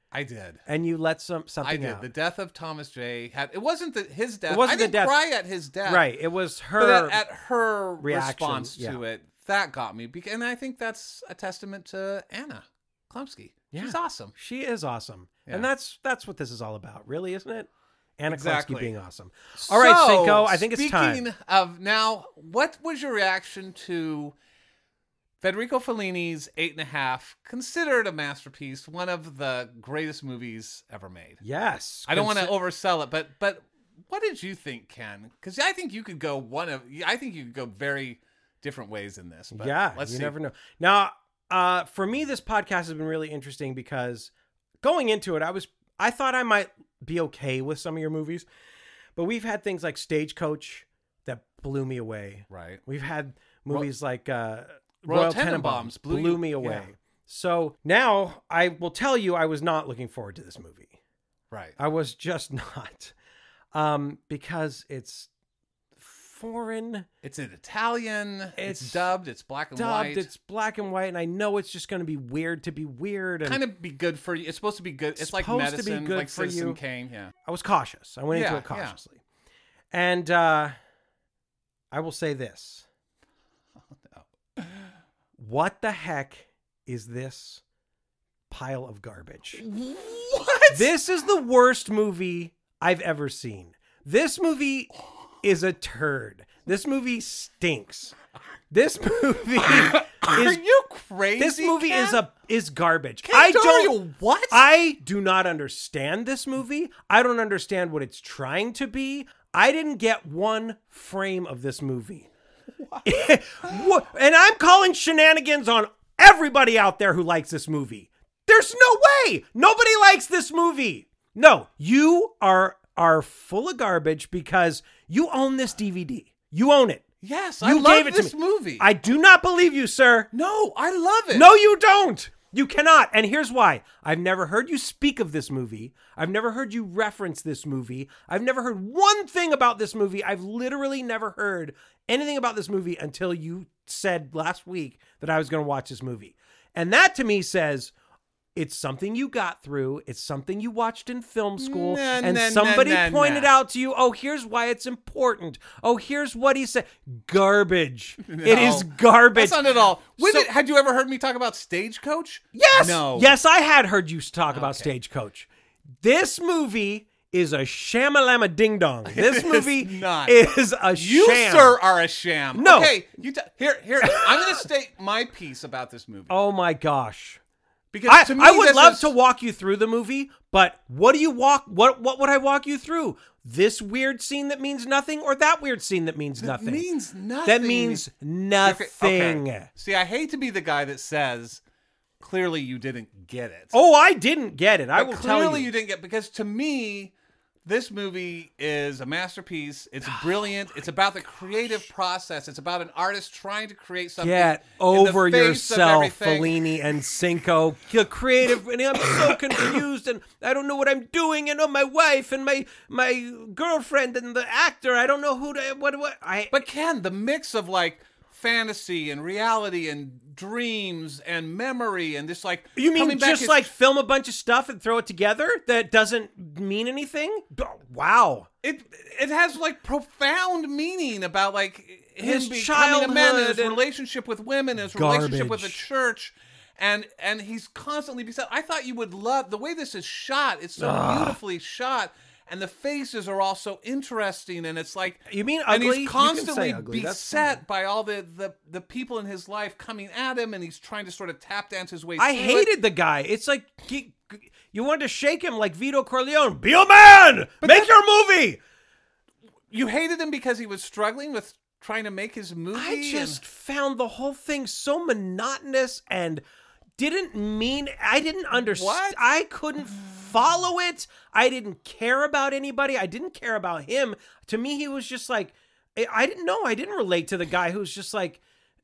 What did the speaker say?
I did. and you let some I something did. out. The death of Thomas J. had it wasn't the, his death. It wasn't I the didn't death. cry at his death. right. It was But her. at, at her reaction, response to yeah. it, that got me. Bec- And I think that's a testament to Anna Klumsky. Yeah. She's awesome. she is awesome, Yeah. and that's that's what this is all about, really, isn't it? Anna Exactly. Klumsky being awesome. All right, So, Cinco. I think it's speaking time. of now, what was your reaction to Federico Fellini's Eight and a Half, considered a masterpiece, one of the greatest movies ever made? Yes. I don't want Consi- to oversell it, but but what did you think, Ken? Because I think you could go one of, I think you could go very different ways in this. But yeah, let's you see. never know. Now, uh, for me, this podcast has been really interesting because going into it, I was I thought I might be okay with some of your movies, but we've had things like Stagecoach that blew me away. Right. We've had movies like uh, Royal Royal, Tenenbaums Tenenbaums blew blew, you- me away. yeah. So now I will tell you, I was not looking forward to this movie. Right. I was just not, um, because it's foreign. It's in Italian. It's, It's dubbed. It's black and dubbed. white. It's black and white, and I know it's just going to be weird to be weird. And kind of be good for you. It's supposed to be good. It's like Supposed to be medicine, good like for Citizen you. Kane. Yeah. I was cautious. I went Yeah, into yeah. it cautiously, and uh, I will say this: What the heck is this pile of garbage? What? This is the worst movie I've ever seen. This movie is a turd. This movie stinks. This movie Are is you crazy? this movie Ken? is a is garbage. Ken I Dario, don't what? I do not understand this movie. I don't understand what it's trying to be. I didn't get one frame of this movie. What? and I'm calling shenanigans on everybody out there who likes this movie. There's no way nobody likes this movie. No, you are are full of garbage because you own this DVD. You own it. yes. I You love gave it this to me. movie. I do not believe you, sir. no. I love it. No, you don't. You cannot. And here's why. I've never heard you speak of this movie. I've never heard you reference this movie. I've never heard one thing about this movie. I've literally never heard anything about this movie until you said last week that I was going to watch this movie. And that to me says it's something you got through, it's something you watched in film school, Nah, and nah, nah, somebody nah, pointed nah. out out to you, oh, here's why it's important. Oh, here's what he said. Garbage. It No. is garbage. That's not at all. With So- it, had you ever heard me talk about Stagecoach? Yes. No. Yes, I had heard you talk about Stagecoach. This movie is a shamalama ding dong. This movie not. is a You, sham. sir, are a sham. No. Okay, you t- here, here. I'm going to state my piece about this movie Oh my gosh. because I, to me, I would this love is- to walk you through the movie, but what do you walk what what would I walk you through? This weird scene that means nothing or that weird scene that means That nothing? means nothing. That means Okay, okay. nothing. See, I hate to be the guy that says clearly you didn't get it. Oh, I didn't get it. I But will clearly tell you. didn't get because to me, this movie is a masterpiece. It's brilliant. Oh it's about the creative process. It's about an artist trying to create something. Get in the over face of yourself, everything. Fellini and Cinco. You're creative, and I'm so confused, and I don't know what I'm doing, and oh, my wife and my my girlfriend and the actor. I don't know who. To, what what I. But Ken, the mix of like fantasy and reality and dreams and memory and this like you mean coming back just is- like film a bunch of stuff and throw it together that doesn't mean anything? D- Wow. it it has like profound meaning about like His his becoming a man and childhood his and- relationship with women his relationship with the Garbage. church and and he's constantly beset i thought you would love the way this is shot it's so beautifully shot and the faces are all so interesting and it's like You mean and ugly? You he's can constantly say ugly, that's beset by all the, the the people in his life coming at him and he's trying to sort of tap dance his way I through hated the guy. It's like he- you wanted to shake him like Vito Corleone. Be a man. Make your movie. you hated him because he was struggling with trying to make his movie I and- just found the whole thing so monotonous and didn't mean I didn't understand. What? I couldn't follow it. I didn't care about anybody. I didn't care about him. To me, he was just like I- I didn't know. I didn't relate to the guy who's just like.